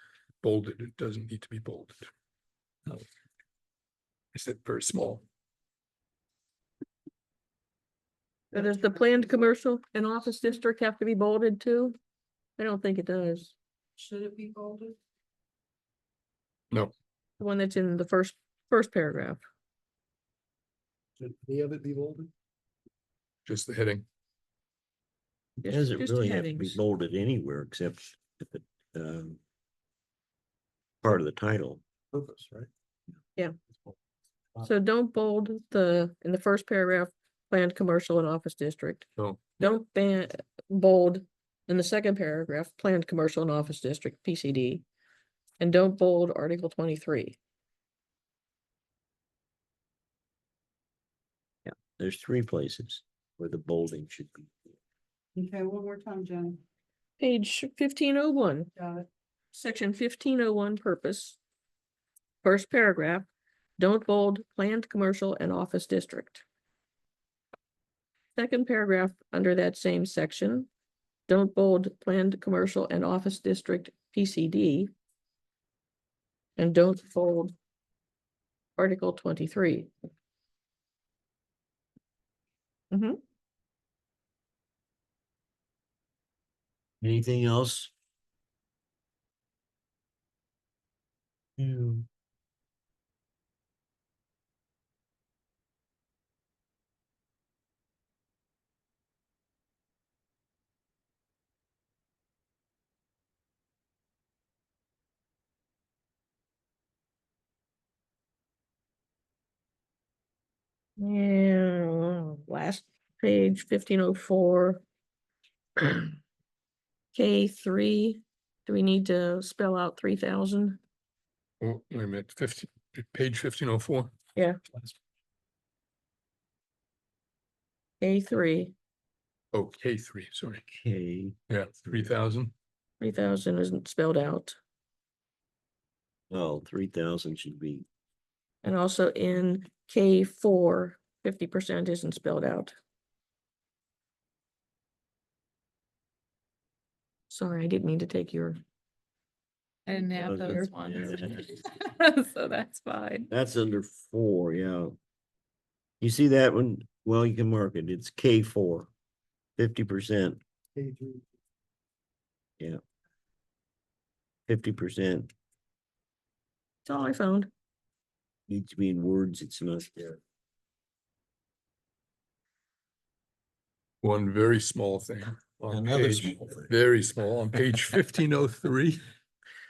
bolded. It doesn't need to be bolded. Oh. Is it very small? But does the planned commercial and office district have to be bolded too? I don't think it does. Should it be bolded? The one that's in the first, first paragraph. Should any of it be bolded? Just the heading. Just- Doesn't just really have to be headings. bolded anywhere except if it, um. Part of the title. Purpose, right? Yeah. So don't bold the, in the first paragraph, planned commercial and office district. No. Don't ban, bold in the second paragraph, planned commercial and office district, PCD. And don't bold article twenty-three. There's three places where the bolding should be. Okay, one more time, Jenny. Page fifteen oh one. Got it. Section fifteen oh one purpose. First paragraph, don't bold planned commercial and office district. Second paragraph under that same section, don't bold planned commercial and office district PCD. And don't bold article twenty-three. Anything else? Yeah, last page fifteen oh four. K three, do we need to spell out three thousand? Oh, wait a minute, fifteen, page fifteen oh four. K three, Oh, K three, sorry. Okay, Yeah, three thousand. three thousand isn't spelled out. well, three thousand should be, And also in K 4 50 percent isn't spelled out. Sorry, I didn't mean to take your, I didn't have those those are- ones. So that's fine. that's under four, yeah. You see that one? Well, you can mark it. It's K four. Fifty percent, K three, fifty percent that's all I found. needs to be in words. It's not there. One very small thing. on Another page- small thing. Very small, on page fifteen oh three.